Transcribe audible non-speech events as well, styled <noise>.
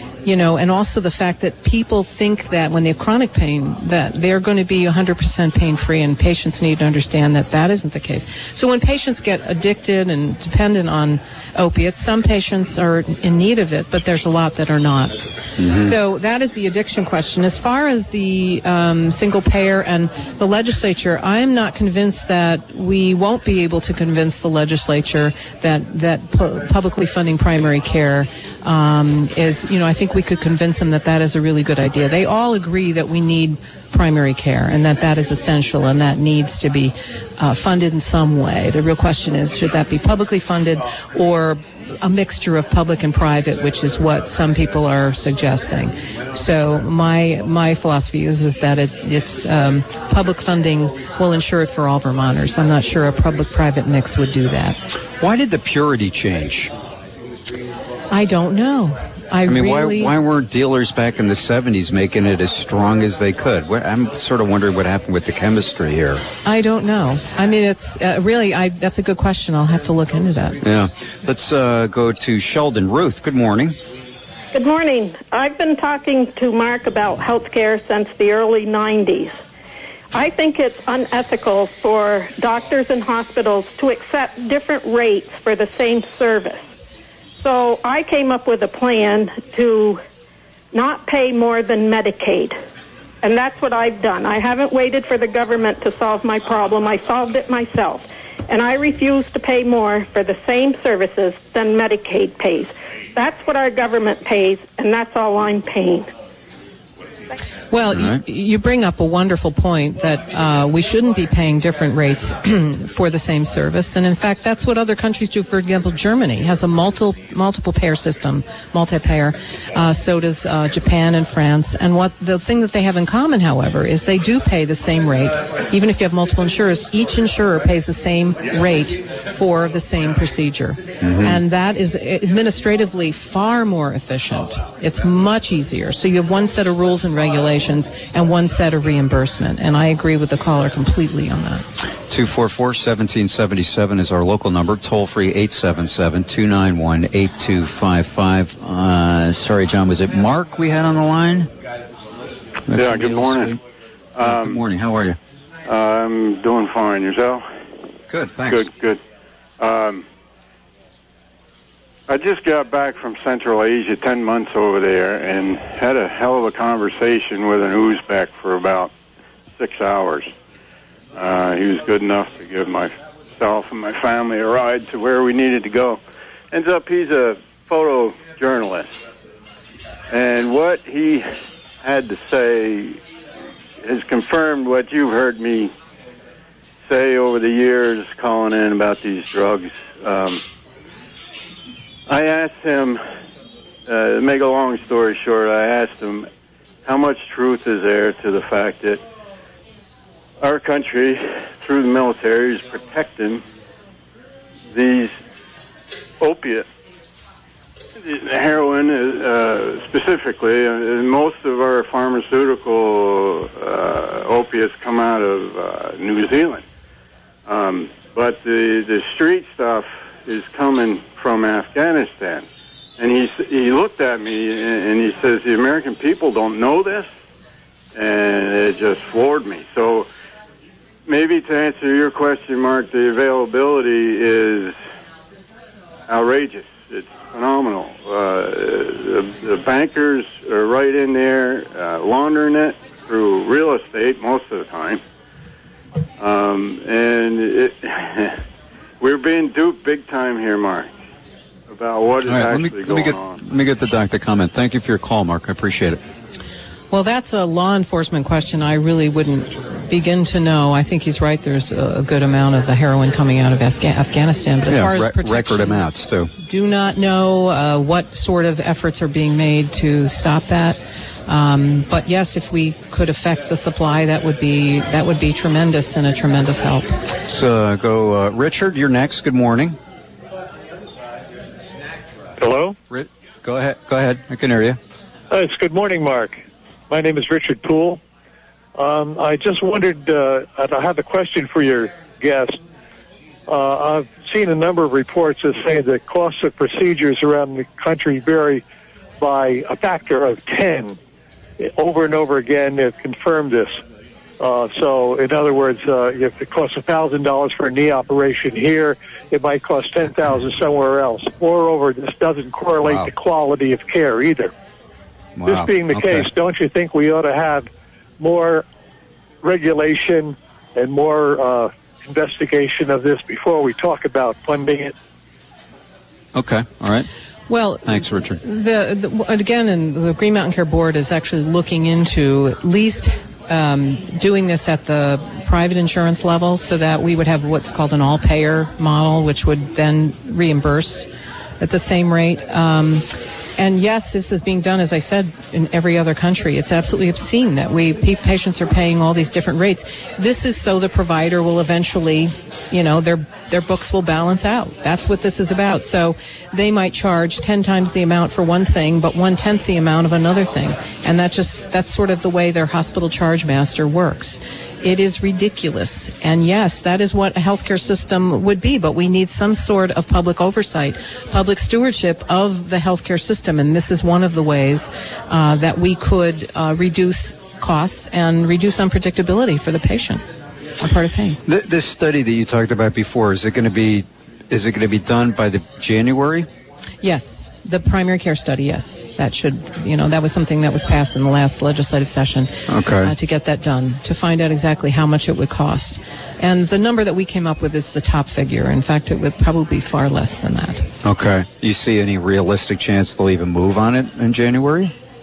you know, and also the fact that people think that when they have chronic pain, that they're going to be 100% pain free, and patients need to understand that that isn't the case. So when patients get addicted and dependent on opiates, some patients are in need of it, but there's a lot that are not. So that is the addiction question. As far as the um, single payer and the legislature, I am not convinced that we won't be able to convince the legislature that that pu- publicly funding primary care um, is, you know, I think we could convince them that that is a really good idea. They all agree that we need primary care and that that is essential and that needs to be uh, funded in some way. The real question is, should that be publicly funded or a mixture of public and private, which is what some people are suggesting. So my my philosophy is is that it, it's um, public funding will ensure it for all Vermonters. I'm not sure a public-private mix would do that. Why did the purity change? I don't know. I, I mean, really why, why weren't dealers back in the 70s making it as strong as they could? I'm sort of wondering what happened with the chemistry here. I don't know. I mean, it's uh, really I. That's a good question. I'll have to look into that. Yeah. Let's uh, go to Sheldon. Ruth, good morning. Good morning. I've been talking to Mark about health care since the early 90s. I think it's unethical for doctors and hospitals to accept different rates for the same service. So I came up with a plan to not pay more than Medicaid. And that's what I've done. I haven't waited for the government to solve my problem. I solved it myself. And I refuse to pay more for the same services than Medicaid pays. That's what our government pays, and that's all I'm paying. Well, you, you bring up a wonderful point that uh, we shouldn't be paying different rates <clears throat> for the same service, and in fact, that's what other countries do. For example, Germany has a multiple multiple payer system, multi-payer. Uh, so does uh, Japan and France. And what the thing that they have in common, however, is they do pay the same rate, even if you have multiple insurers. Each insurer pays the same rate for the same procedure, and that is administratively far more efficient. It's much easier. So you have one set of rules and regulations and one set of reimbursement. And I agree with the caller completely on that. 244-1777 is our local number. Toll free 877-291-8255. Uh, sorry, John, was it Mark we had on the line? Yeah, good morning. good morning. How are you? I'm doing fine. Yourself? Good, thanks. Good, good. Um, I just got back from Central Asia, 10 months over there, and had a hell of a conversation with an Uzbek for about six hours. Uh, he was good enough to give myself and my family a ride to where we needed to go. Ends up he's a photojournalist. And what he had to say has confirmed what you've heard me say over the years calling in about these drugs. Um, I asked him, uh, make a long story short, I asked him how much truth is there to the fact that our country, through the military, is protecting these opiate heroin uh, specifically, and most of our pharmaceutical uh, opiates come out of uh, New Zealand. Um, but the the street stuff is coming from Afghanistan. And he he looked at me and, he says the American people don't know this, and it just floored me. So maybe to answer your question, Mark, the availability is outrageous. It's phenomenal. Uh, the, the bankers are right in there uh, laundering it through real estate most of the time. Um, and it, <laughs> we're being duped big time here, Mark, about what is All right, let me, actually let me get on. let me get the doctor comment. Thank you for your call, Mark. I appreciate it. Well, that's a law enforcement question I really wouldn't begin to know. I think he's right. There's a, a good amount of the heroin coming out of Afghanistan. But as yeah, far as re- protection, record amounts too. do not know uh, what sort of efforts are being made to stop that. Um, but yes, if we could affect the supply, that would be that would be tremendous and a tremendous help. So uh, go, uh, Richard. You're next. Good morning. Hello? Ri- go ahead. Go ahead. I can hear you. Uh, it's good morning, Mark. My name is Richard Poole. Um, I just wondered, uh, I have a question for your guest. Uh, I've seen a number of reports that say that costs of procedures around the country vary by a factor of 10. Over and over again, they've confirmed this. Uh, so, in other words, uh, if it costs $1,000 for a knee operation here, it might cost 10000 somewhere else. Moreover, this doesn't correlate Wow. to quality of care either. Wow. This being the Okay. case, don't you think we ought to have more regulation and more uh, investigation of this before we talk about funding it? Okay. All right. Well, Thanks, Richard. The, the again, and the Green Mountain Care Board is actually looking into at least um, doing this at the private insurance level, so that we would have what's called an all-payer model, which would then reimburse at the same rate. Um, and yes, this is being done, as I said, in every other country. It's absolutely obscene that we patients are paying all these different rates. This is so the provider will eventually, you know, their their books will balance out. That's what this is about. So they might charge ten times the amount for one thing, but one tenth the amount of another thing, and that just that's sort of the way their hospital charge master works. It is ridiculous. And yes, that is what a healthcare system would be, but we need some sort of public oversight, public stewardship of the healthcare system. And this is one of the ways uh, that we could uh, reduce costs and reduce unpredictability for the patient. A part of paying. Th- this study that you talked about before is it going to be is it going to be done by the January? Yes, the primary care study. Yes, that should. You know, that was something that was passed in the last legislative session. Okay. Uh, to get that done, to find out exactly how much it would cost, and the number that we came up with is the top figure. In fact, it would probably be far less than that. Okay. You see any realistic chance they'll even move on it in January?